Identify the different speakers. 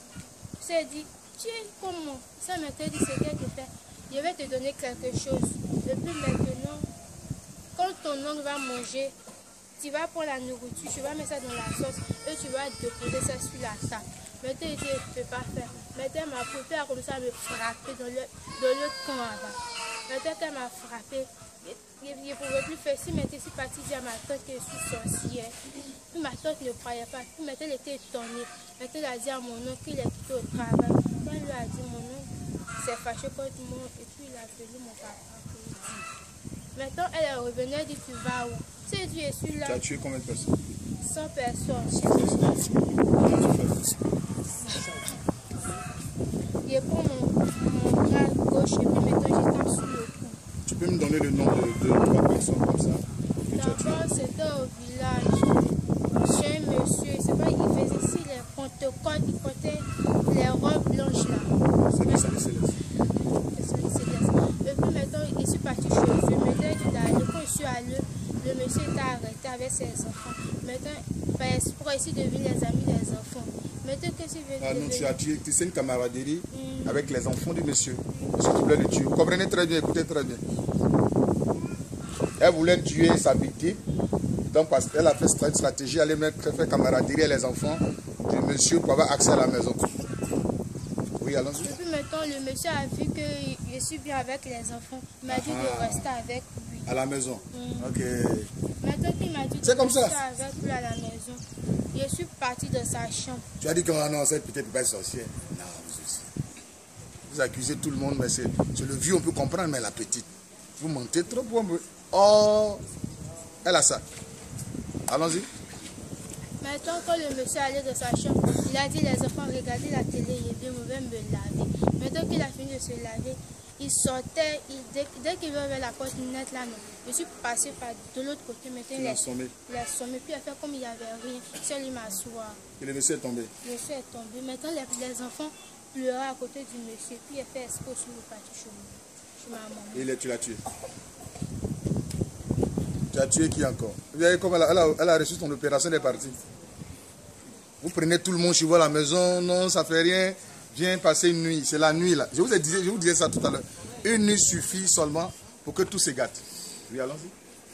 Speaker 1: Dit, tu es comment Ça m'a dit, c'est qu'elle te fait. Je vais te donner quelque chose. Et puis maintenant, quand ton oncle va manger, tu vas prendre la nourriture, tu vas mettre ça dans la sauce et tu vas déposer ça sur la table. Maintenant, il dit, je ne peux pas faire. Maintenant, elle m'a poussé à comme ça me frapper dans le, dans le camp là-bas. Maintenant, qu'elle m'a frappé, je ne pouvais plus faire. Si maintenant, suis partie dire à ma tante que je suis sorcière. Puis ma tante ne croyait pas. Puis maintenant, elle était étonnée. Maintenant, elle a dit à mon oncle qu'il est quitté au travail. Quand elle lui a dit, mon oncle s'est fâché contre moi et puis il a appelé mon papa pour lui dire. Maintenant, elle est revenue, elle dit Tu vas où? C'est Dieu, je suis là,
Speaker 2: Tu as tué combien de personnes?
Speaker 1: 100 personnes. Je prends mon, mon bras gauche et puis maintenant je tape sur le cou.
Speaker 2: Tu peux me donner le nom de trois personnes comme ça que tu as tué
Speaker 1: D'abord, c'était au village. Chez un monsieur, c'est pas, il faisait ici les Pentecôtes, il portait les robes blanches là.
Speaker 2: C'est le salut céleste.
Speaker 1: Et puis maintenant, je suis partie chez eux. Maintenant, il dit d'aller. Quand je suis allée, le monsieur était arrêté avec ses enfants. Maintenant, par exprès, ici devient les amis des enfants. Maintenant,
Speaker 2: Ah tué. Tu sais une camaraderie avec les enfants du monsieur. Monsieur qui voulait le tuer. Vous comprenez très bien, écoutez très bien. Elle voulait tuer sa victime. Donc, parce qu'elle a fait cette stratégie, elle allait mettre, faire camaraderie avec les enfants du monsieur pour avoir accès à la maison. Oui, allons-y.
Speaker 1: Et puis maintenant, le monsieur a vu que je suis bien avec les enfants. Il m'a dit
Speaker 2: Ah.
Speaker 1: de rester avec lui.
Speaker 2: À la maison. Ok.
Speaker 1: Maintenant qu'il m'a dit de
Speaker 2: C'est comme ça.
Speaker 1: rester avec lui à la maison, partie de sa chambre.
Speaker 2: Tu as dit que ah non, c'est peut-être pas sorcière. Non, vous aussi. Vous accusez tout le monde, mais c'est le vieux, on peut comprendre, mais la petite. Vous mentez trop pour me... Oh Elle a ça. Allons-y.
Speaker 1: Maintenant, quand le monsieur allait dans sa chambre, il a dit les enfants, regardez la télé, il est bien mauvais, me laver. Maintenant qu'il a fini de se laver, il sortait, il- dès, dès qu'il ouvrait la porte net là, non, je suis passé par de l'autre côté, maintenant il a,
Speaker 2: assommé.
Speaker 1: il a sommé, puis il a fait comme il n'y avait rien, seul il m'asseoir.
Speaker 2: Et le monsieur est tombé.
Speaker 1: Le monsieur est tombé. Maintenant, les, les enfants pleuraient à côté du monsieur, puis il a fait expo sur le parti chez.
Speaker 2: Et tu l'as tué. Tu as tué qui encore? Vous voyez comme elle a, elle a- elle a reçu son opération, elle est partie. Vous prenez tout le monde chez vous à la maison, non, ça fait rien. Viens passer une nuit. C'est la nuit là. Je vous, ai dit, je vous disais ça tout à l'heure. Une nuit suffit seulement pour que tout se gâte. Oui, allons-y.